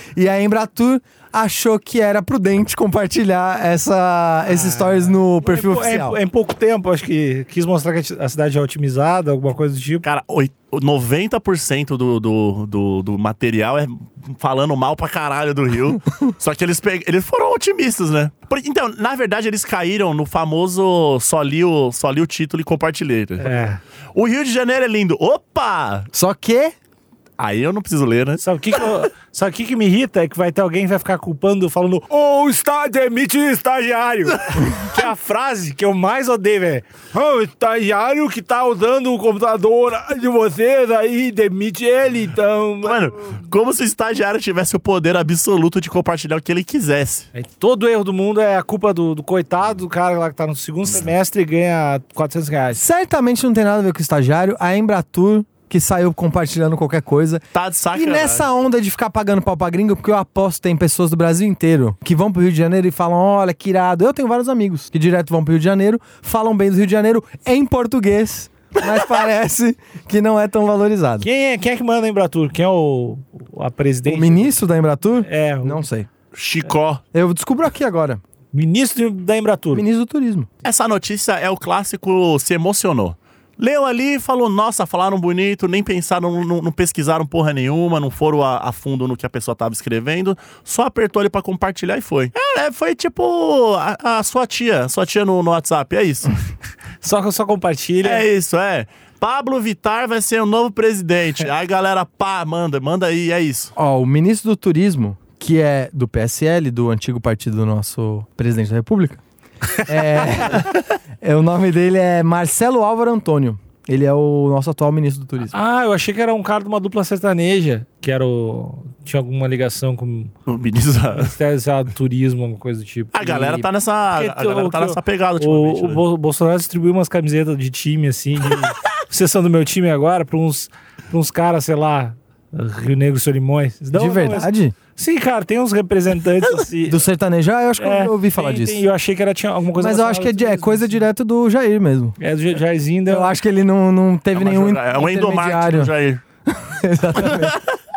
E a Embratur achou que era prudente compartilhar essa, esses stories no perfil é, em pou- oficial. é em- é em pouco tempo, acho que quis mostrar que a ti- a cidade é otimizada, alguma coisa do tipo. Cara, oi- 90% do, do, do, do material é falando mal pra caralho do Rio. Só que eles, pe- eles foram otimistas, né? Por- Então, na verdade, eles caíram no famoso só li o, só li o título e compartilhei. né? É. O Rio de Janeiro é lindo. Opa! Só que Aí eu não preciso ler, né? Sabe o que, que eu- sabe o que, que me irrita? É que vai ter alguém que vai ficar culpando, falando, "Oh, ou está demite o é estagiário. que é a frase que eu mais odeio, velho. "Ah, o estagiário que tá usando o computador de vocês aí, demite ele, então. Mano, como se o estagiário tivesse o poder absoluto de compartilhar o que ele quisesse. É, todo erro do mundo é a culpa do, do coitado, do cara lá que tá no segundo semestre e ganha 400 reais. Certamente não tem nada a ver com o estagiário, a Embratur que saiu compartilhando qualquer coisa. Tá de saca. E nessa onda de ficar pagando pau pra gringo, porque eu aposto que tem pessoas do Brasil inteiro que vão pro Rio de Janeiro e falam: olha, que irado. Eu tenho vários amigos que direto vão pro Rio de Janeiro, falam bem do Rio de Janeiro em português, mas parece que não é tão valorizado. Quem é, quem é que manda a Embratur? Quem é o, o- a presidente? O ministro da Embratur? É, o Não sei. Chicó. Eu descubro aqui agora. ministro da Embratur. Ministro do Turismo. Essa notícia é o clássico se emocionou. Leu ali e falou, nossa, falaram bonito, nem pensaram, não, não pesquisaram porra nenhuma, não foram a, a fundo no que a pessoa tava escrevendo, só apertou ali pra compartilhar e foi. É, é, foi tipo a, a sua tia, a sua tia no, no WhatsApp, é isso. Só que eu só compartilho. é isso, é. Pablo Vittar vai ser o novo presidente. Aí galera, pá, manda, manda aí, é isso. Ó, o ministro do Turismo, que é do PSL, do antigo partido do nosso presidente da República, é, é, o nome dele é Marcelo Álvaro Antônio. Ele é o nosso atual ministro do Turismo. Ah, eu achei que era um cara de uma dupla sertaneja, que era o... tinha alguma ligação com o O ministro da- Ministério sei lá, do Turismo, alguma coisa do tipo. A galera tá nessa. Porque A tu- galera tá que nessa pegada ultimamente. O, o né? Bo- Bolsonaro distribuiu umas camisetas de time, assim, de sessão do meu time agora, pra uns, pra uns caras, sei lá, Rio Negro Solimões. Então, Não, de não, mas- verdade? Sim, cara, tem uns representantes assim. Do sertanejo? Ah, eu acho que É, eu ouvi falar tem- disso. tem- eu achei que era tinha alguma coisa Mas eu acho que é, relacionada ao di- é coisa turismo. direto do Jair mesmo. É do Ja- Jairzinho, Eu então- acho que ele não, não teve Mas nenhum É um endomarketing, intermediário. do Jair.